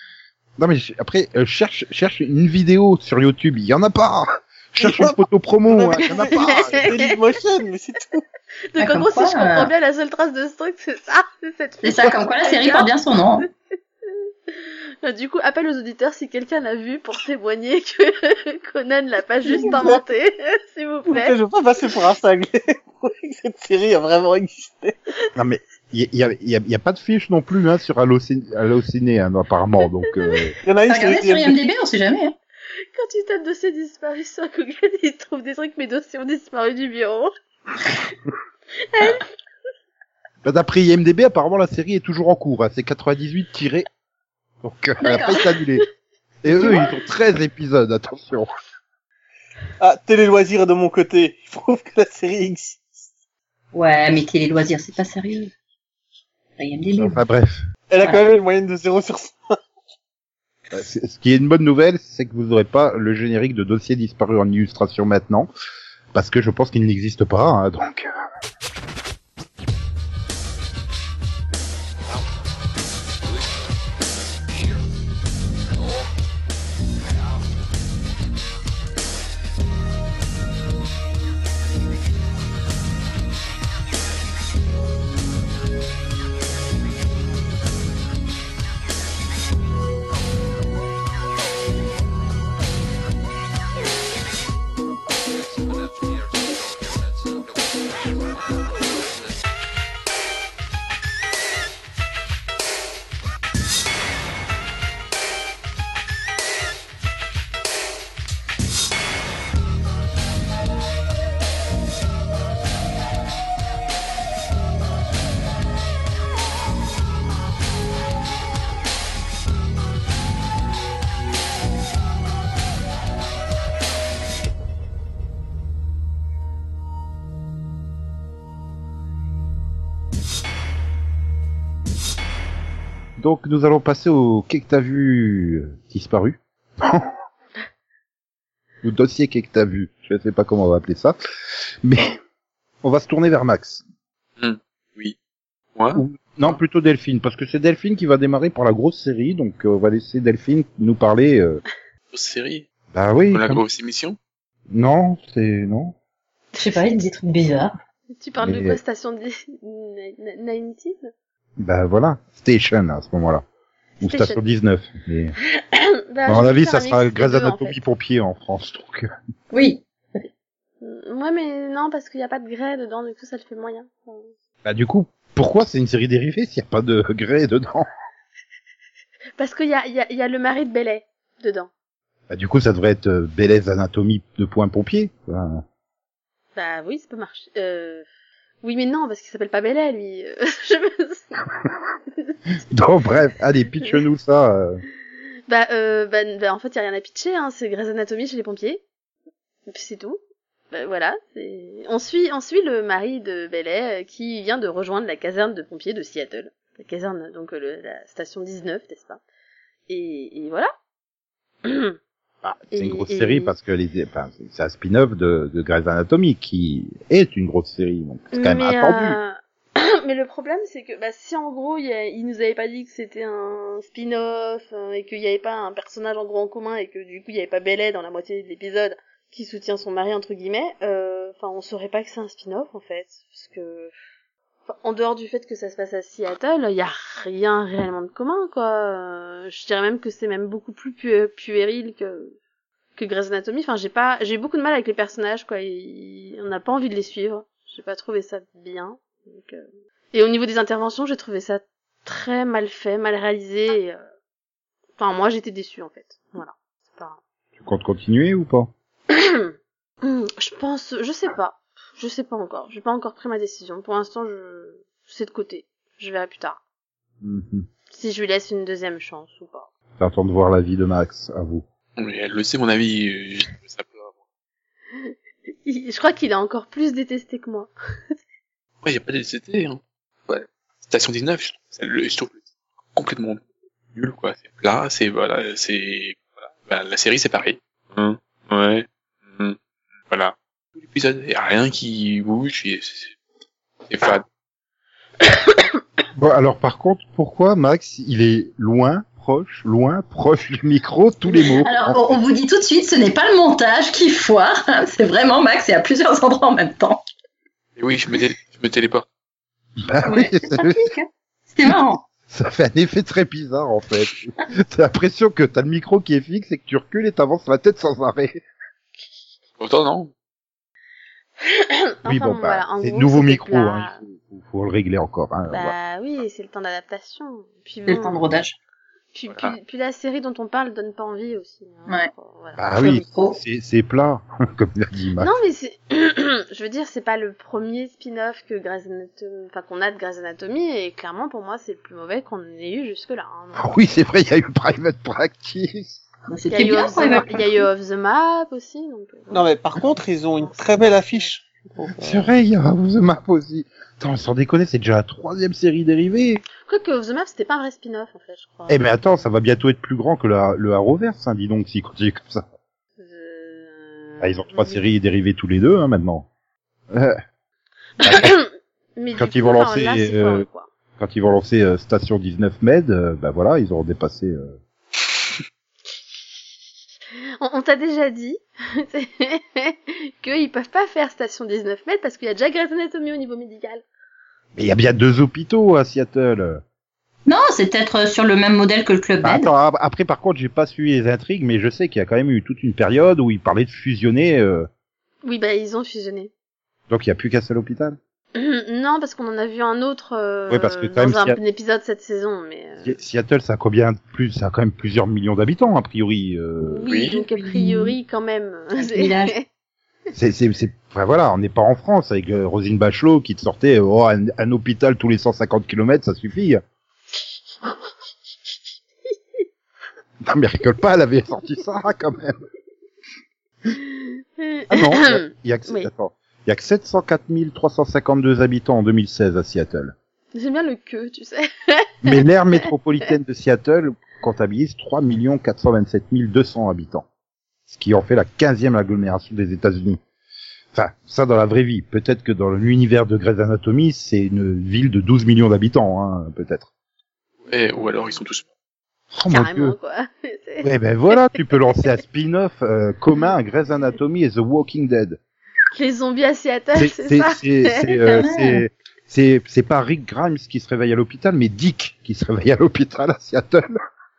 Non mais ch- après, euh, cherche, cherche une vidéo sur YouTube, il y en a pas. Cherche Il y en une a photo Non, promo, hein, mais- il y en a pas. Dailymotion, mais c'est tout. Donc Ah, en gros, comme quoi, si je comprends euh, bien, la seule trace de ce truc, c'est ça, c'est cette C'est photo. ça, comme quoi la série porte bien son nom. Euh, Du coup, appel aux auditeurs si quelqu'un l'a vu pour témoigner que Conan l'a pas juste inventé, s'il vous Je plaît. veux pas passer pour un cinglé. Cette série a vraiment existé. Non mais il y, a- il y a- il y a pas de fiche non plus hein, sur Allociné, Allociné hein, apparemment, donc euh, Il y en a une T'as sur le regardé sur DMD. IMDB, on sait jamais. hein. Quand tu tapes dossier disparu sur Google, il trouve des trucs, mes dossiers ont disparu du bureau. bah, d'après IMDb, apparemment la série est toujours en cours. Hein, c'est 98 tiré, donc euh, elle a pas D'accord. été annulée. Et eux, ils ont 13 épisodes, attention. Ah, Télé Loisirs est de mon côté. Il prouve que la série existe. Ouais, mais télé loisirs, c'est pas sérieux. Sur IMDb. Enfin bref, Elle a Ouais. quand même une moyenne de 0 sur 100. Euh, c'est- ce qui est une bonne nouvelle, c'est que vous n'aurez pas le générique de dossier disparu en illustration maintenant, parce que je pense qu'il n'existe pas, hein, donc. Donc nous allons passer au Qu'est-ce que t'as vu euh, disparu Ou dossier Qu'est-ce que t'as vu Je sais pas comment on va appeler ça. Mais on va se tourner vers Max. Moi Non, plutôt Delphine, parce que c'est Delphine qui va démarrer pour la grosse série, donc euh, on va laisser Delphine nous parler. euh, Grosse série Bah oui. Pour la comme- grosse émission Non, c'est non. Je sais pas, il dit des trucs bizarres. Tu parles de Mais- quoi, station de... Ni- Ni- Nineteen Bah voilà, Station à ce moment-là. Ou Station. Station 19. Mais... Bah, à mon j'ai avis, pu faire ça un sera mix des Grey's deux, en Anatomy fait. pompier en France, donc. euh, Oui. Mm, Ouais, mais non, parce qu'il n'y a pas de grès dedans, du coup, ça le fait hein. moyen. Bah du coup, pourquoi c'est une série dérivée s'il n'y a pas de Grey dedans Parce qu'il y a, il y, a, il y a le mari de Belay dedans. Bah, du coup, ça devrait être euh, Bélèze Anatomie de Point Pompier. quoi. Bah oui, ça peut marcher. Euh... Oui, mais non, parce qu'il s'appelle pas Belay, lui. Euh, Je me... Donc, bref, allez, pitch-nous ça. euh. Bah, euh, bah, bah, en fait, y a rien à pitcher, hein. C'est Grey's Anatomy chez les pompiers. Et puis c'est tout. Bah, voilà. c'est- On suit, on suit le mari de Belay euh, qui vient de rejoindre la caserne de pompiers de Seattle. La caserne, donc euh, le- la station 19, n'est-ce pas et, et voilà. Bah, c'est Et- une grosse et- série parce que les, enfin, c'est- c'est un spin-off de, de Grey's Anatomy qui est une grosse série, donc c'est quand même attendu. euh, mais le problème, c'est que bah, si en gros, il, y a- il nous avait pas dit que c'était un spin-off euh, et qu'il n'y avait pas un personnage en gros en commun et que du coup, il n'y avait pas Belay dans la moitié de l'épisode qui soutient son mari, entre guillemets, euh, enfin, on saurait pas que c'est un spin-off, en fait. Parce que, enfin, en dehors du fait que ça se passe à Seattle, il n'y a rien réellement de commun, quoi. Euh, Je dirais même que c'est même beaucoup plus pu- puéril que que Grey's Anatomy, enfin j'ai pas, j'ai beaucoup de mal avec les personnages quoi, Ils- on n'a pas envie de les suivre, j'ai pas trouvé ça bien. Donc, euh, Et au niveau des interventions, j'ai trouvé ça très mal fait, mal réalisé. et, euh, Enfin, moi, j'étais déçue, en fait. Voilà. C'est pas... Tu comptes continuer ou pas Hmm, je pense... Je sais pas. Je sais pas encore. J'ai pas encore pris ma décision. Pour l'instant, je... C'est de côté. Je verrai plus tard. Mhm. Si je lui laisse une deuxième chance ou pas. J'attends de voir la vie de Max, à vous. Mais elle le sait, mon avis. euh, j'ai trouvé ça plat. Il- Je crois qu'il a encore plus détesté que moi. Ouais, y a pas de DCT, hein. Ouais. Station 19, je trouve, ça le- je trouve le titre complètement nul, quoi. C'est plat, c'est, voilà, c'est, voilà. Bah, la série, c'est pareil. Hein, ouais. hmm, Voilà. Tout l'épisode, y a rien qui bouge, et c'est, c'est fade. Bon, alors par contre, pourquoi Max, il est loin proche, loin, proche du micro, tous les mots. Alors, on, on vous dit tout de suite, ce n'est pas le montage qui foire. C'est vraiment Max et à plusieurs endroits en même temps. Et oui, je me, dé- je me téléporte. oh, Bah oui, Ouais. ça, Pratique, hein. C'était marrant. ça fait un effet très bizarre en fait. t'as l'impression que t'as le micro qui est fixe et que tu recules et t'avances la tête sans arrêt. Autant non. oui, Enfin, bon, bon, bah, voilà, en c'est gros, nouveau c'était micro, la- hein, il faut, faut le régler encore. Hein, voilà. Bah oui, c'est le temps d'adaptation. Puis, C'est le bon, temps de rodage. puis, puis- Voilà. puis la série dont on parle donne pas envie aussi. hein. Ouais. Voilà. Ah Sur le oui, micro. c'est c'est plat, comme l'a dit Max. Non mais c'est, je veux dire, c'est pas le premier spin-off que Grey's Anatomy, enfin qu'on a de Grey's Anatomy et clairement pour moi c'est le plus mauvais qu'on ait eu hein. jusque là. Ah oui, c'est vrai, il y a eu Private Practice. Il y Bah, a C'était eu bien. Off the ça, Ma- Max. il y a eu Off the Map aussi. Donc, euh, Non, mais par contre, ils ont une très belle affiche. Donc, euh, C'est vrai, il y a vous map aussi. Attends, sans déconner, c'est déjà la troisième série dérivée. Quoique Off the Map c'était pas un vrai spin-off en fait, je crois. Eh mais attends, ça va bientôt être plus grand que la- le Arrowverse, hein, dis donc, s'ils continuent comme ça. Euh, Ah, ils ont trois oui. séries dérivées tous les deux, hein, maintenant. Euh, Mais du Quand coup, ils vont enfin, lancer, là, c'est euh, foireux, quoi. quand ils vont lancer euh, Station 19 Med, euh, bah voilà, ils auront dépassé... euh, On, on t'a déjà dit qu'ils peuvent pas faire station 19 mètres parce qu'il y a déjà Grey's Anatomy au niveau médical. Mais il y a bien deux hôpitaux à Seattle. Non, c'est peut-être euh, sur le même modèle que le Club Ah, Med. attends, ah, après par contre, j'ai pas suivi les intrigues, mais je sais qu'il y a quand même eu toute une période où ils parlaient de fusionner, euh, Oui, bah ils ont fusionné. donc il y a plus qu'un seul hôpital. non, parce qu'on en a vu un autre euh, Oui, parce que quand dans même, un, s'il y épisode cette saison. Mais, euh, Si- Seattle, ça a combien de plus Ça a quand même plusieurs millions d'habitants, a priori. euh, oui, oui. donc a priori quand même. C'est- village. c'est, c'est, c'est- enfin, voilà, on n'est pas en France avec euh, Rosine Bachelot qui te sortait euh, oh, un, un hôpital tous les 150 km, ça suffit. non mais rigole pas, elle avait sorti ça quand même. Ah non, il y a- il y a, que- Oui. attends, il y a que 704 352 habitants en 2016 à Seattle. J'aime bien le que, tu sais. Mais l'aire métropolitaine de Seattle comptabilise 3 427 200 habitants, ce qui en fait la 15e agglomération des États-Unis. Enfin, ça dans la vraie vie. Peut-être que dans l'univers de Grey's Anatomy, c'est une ville de 12 millions d'habitants, hein, peut-être. Et- ou alors ils sont tous. Oh mon Carrément, Dieu. quoi. C'est- Eh ben voilà, tu peux lancer un spin-off euh, commun à Grey's Anatomy et The Walking Dead. Les zombies à Seattle, C'est- c'est c'est- ça c'est- c'est, euh, Ah. c'est- C'est c'est pas Rick Grimes qui se réveille à l'hôpital, mais Dick qui se réveille à l'hôpital à Seattle.